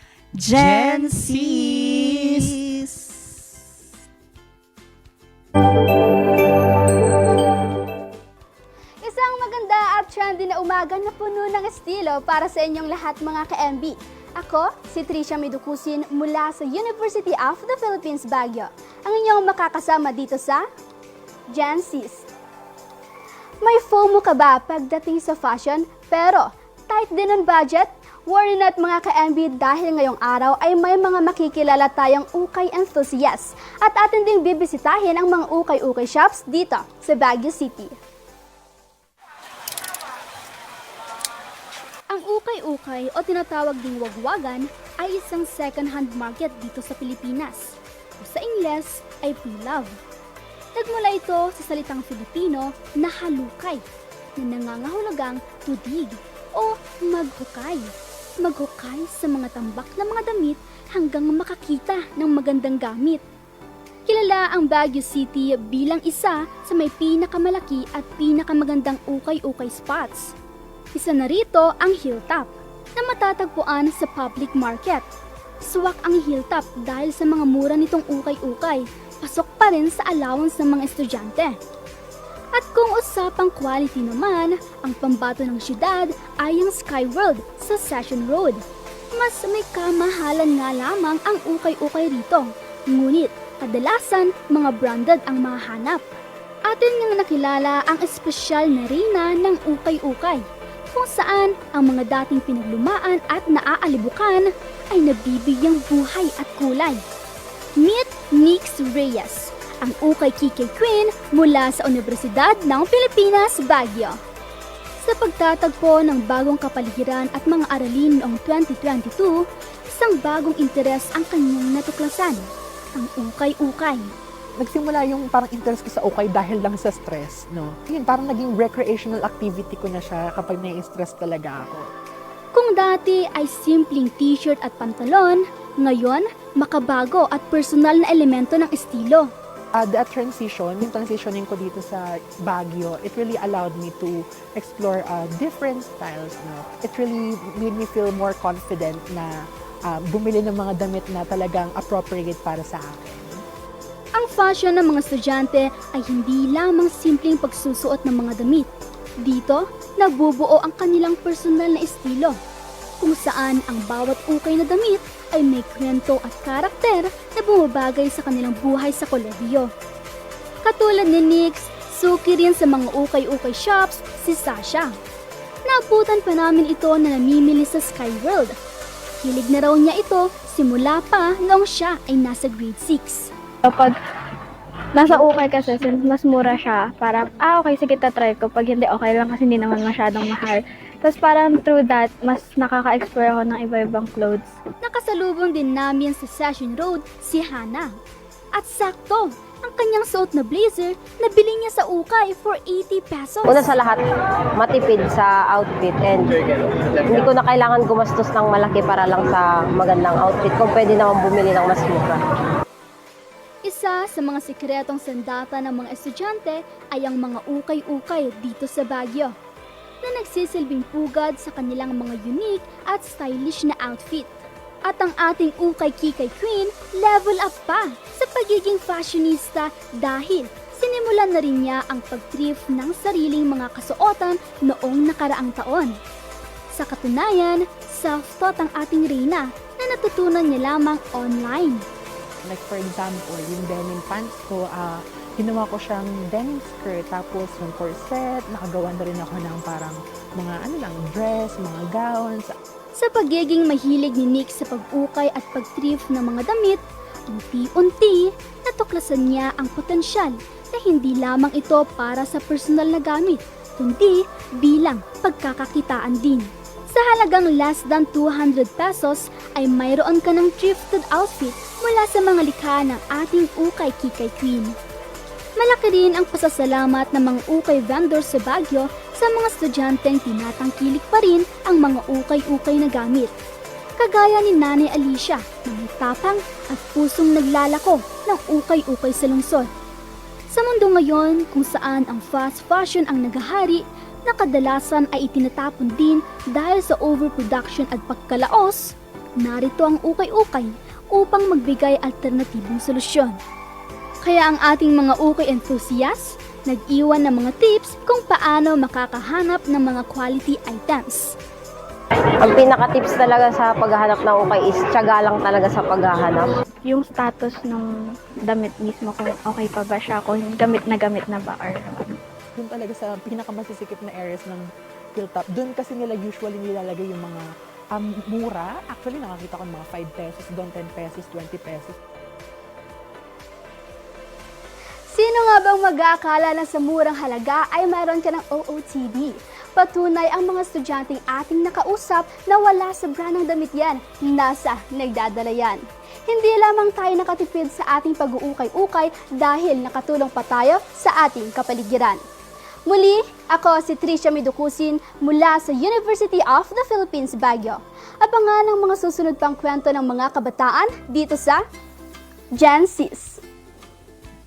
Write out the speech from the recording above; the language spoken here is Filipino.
Gen Z's. Isang maganda at trendy na umaga na puno ng estilo para sa inyong lahat mga ka-MB. Ako, si Tricia Meducusin mula sa University of the Philippines, Baguio. Ang inyong makakasama dito sa Z's. May FOMO ka ba pagdating sa fashion pero tight din ang budget? Worry not mga ka-MB dahil ngayong araw ay may mga makikilala tayong ukay enthusiasts at atin ding bibisitahin ang mga ukay-ukay shops dito sa Baguio City. Ukay-ukay o tinatawag ding wagwagan ay isang second-hand market dito sa Pilipinas. O sa Ingles ay pre-love. Nagmula ito sa salitang Filipino na halukay na nangangahulugang tudig o maghukay. Maghukay sa mga tambak na mga damit hanggang makakita ng magandang gamit. Kilala ang Baguio City bilang isa sa may pinakamalaki at pinakamagandang ukay-ukay spots. Isa na rito ang Hilltop na matatagpuan sa public market. Suwak ang Hilltop dahil sa mga mura nitong ukay-ukay, pasok pa rin sa allowance ng mga estudyante. At kung usapang quality naman, ang pambato ng syudad ay ang Skyworld sa Session Road. Mas may kamahalan nga lamang ang ukay-ukay rito, ngunit kadalasan mga branded ang mahanap. Atin ngang nakilala ang espesyal na reyna ng ukay-ukay, kung saan ang mga dating pinaglumaan at naaalibukan ay nabibigyang buhay at kulay. Meet Nix Reyes, ang ukay kikay queen mula sa Universidad ng Pilipinas, Baguio. Sa pagtatagpo ng bagong kapaligiran at mga aralin noong 2022, isang bagong interes ang kanyang natuklasan, ang ukay-ukay. Nagsimula yung parang interest ko sa ukay dahil lang sa stress, no? Yun, parang naging recreational activity ko na siya kapag nai-stress talaga ako. Kung dati ay simpleng t-shirt at pantalon, ngayon makabago at personal na elemento ng estilo. Uh, that transition, yung transitioning ko dito sa Baguio, it really allowed me to explore uh, different styles. No? It really made me feel more confident na uh, bumili ng mga damit na talagang appropriate para sa akin. Ang fashion ng mga estudyante ay hindi lamang simpleng pagsusuot ng mga damit. Dito, nabubuo ang kanilang personal na estilo, kung saan ang bawat ukay na damit ay may kwento at karakter na bumabagay sa kanilang buhay sa kolehiyo. Katulad ni Nix, suki rin sa mga ukay-ukay shops si Sasha. Naabutan pa namin ito na namimili sa Skyworld. Hilig na raw niya ito simula pa noong siya ay nasa grade 6. Kapag nasa ukay kasi, since mas mura siya, para, ah, okay, sige, tatry ko. Pag hindi, okay lang kasi hindi naman masyadong mahal. Tapos parang through that, mas nakaka-explore ako ng iba-ibang clothes. Nakasalubong din namin sa Session Road si Hana. At sakto, ang kanyang suot na blazer nabili niya sa ukay for 80 pesos. Una sa lahat, matipid sa outfit and hindi ko na kailangan gumastos ng malaki para lang sa magandang outfit kung pwede naman bumili ng mas mura. Isa sa mga sikretong sandata ng mga estudyante ay ang mga ukay-ukay dito sa Baguio na nagsisilbing pugad sa kanilang mga unique at stylish na outfit. At ang ating ukay kikay queen level up pa sa pagiging fashionista dahil sinimulan na rin niya ang pag-thrift ng sariling mga kasuotan noong nakaraang taon. Sa katunayan, self-taught ang ating Reyna na natutunan niya lamang online. Like for example, yung denim pants ko, ah, ginawa ko siyang denim skirt, tapos yung corset, nakagawa na rin ako ng parang mga ano lang, dress, mga gowns. Sa pagiging mahilig ni Nick sa pag-ukay at pag-thrift ng mga damit, unti-unti natuklasan niya ang potensyal na hindi lamang ito para sa personal na gamit, kundi bilang pagkakakitaan din. Sa halagang less than 200 pesos ay mayroon ka ng thrifted outfit mula sa mga likha ng ating ukay kikay queen. Malaki rin ang pasasalamat ng mga ukay vendors sa Baguio sa mga estudyanteng tinatangkilik pa rin ang mga ukay-ukay na gamit. Kagaya ni Nanay Alicia na may tapang at pusong naglalako ng ukay-ukay sa lungsod. Sa mundo ngayon kung saan ang fast fashion ang nagahari, na kadalasan ay itinatapon din dahil sa overproduction at pagkalaos, narito ang ukay-ukay upang magbigay alternatibong solusyon. Kaya ang ating mga ukay enthusiasts, nag-iwan ng mga tips kung paano makakahanap ng mga quality items. Ang pinaka-tips talaga sa paghahanap ng ukay is tiyaga lang talaga sa paghahanap. Yung status ng damit mismo, kung okay pa ba siya, kung gamit na gamit na ba, or Doon talaga sa pinakamasisikip na areas ng hilltop. Doon kasi nila usually nilalagay yung mga um, mura. Actually, nakakita ko ng mga 5 pesos, doon 10 pesos, 20 pesos. Sino nga bang mag-aakala na sa murang halaga ay mayroon ka ng OOTD? Patunay ang mga estudyanteng ating nakausap na wala sa brand ng damit yan, nasa nagdadala yan. Hindi lamang tayo nakatipid sa ating pag-uukay-ukay dahil nakatulong pa tayo sa ating kapaligiran. Muli, ako si Tricia Midukusin mula sa University of the Philippines, Baguio. Abangan ang mga susunod pang kwento ng mga kabataan dito sa Gen Sis.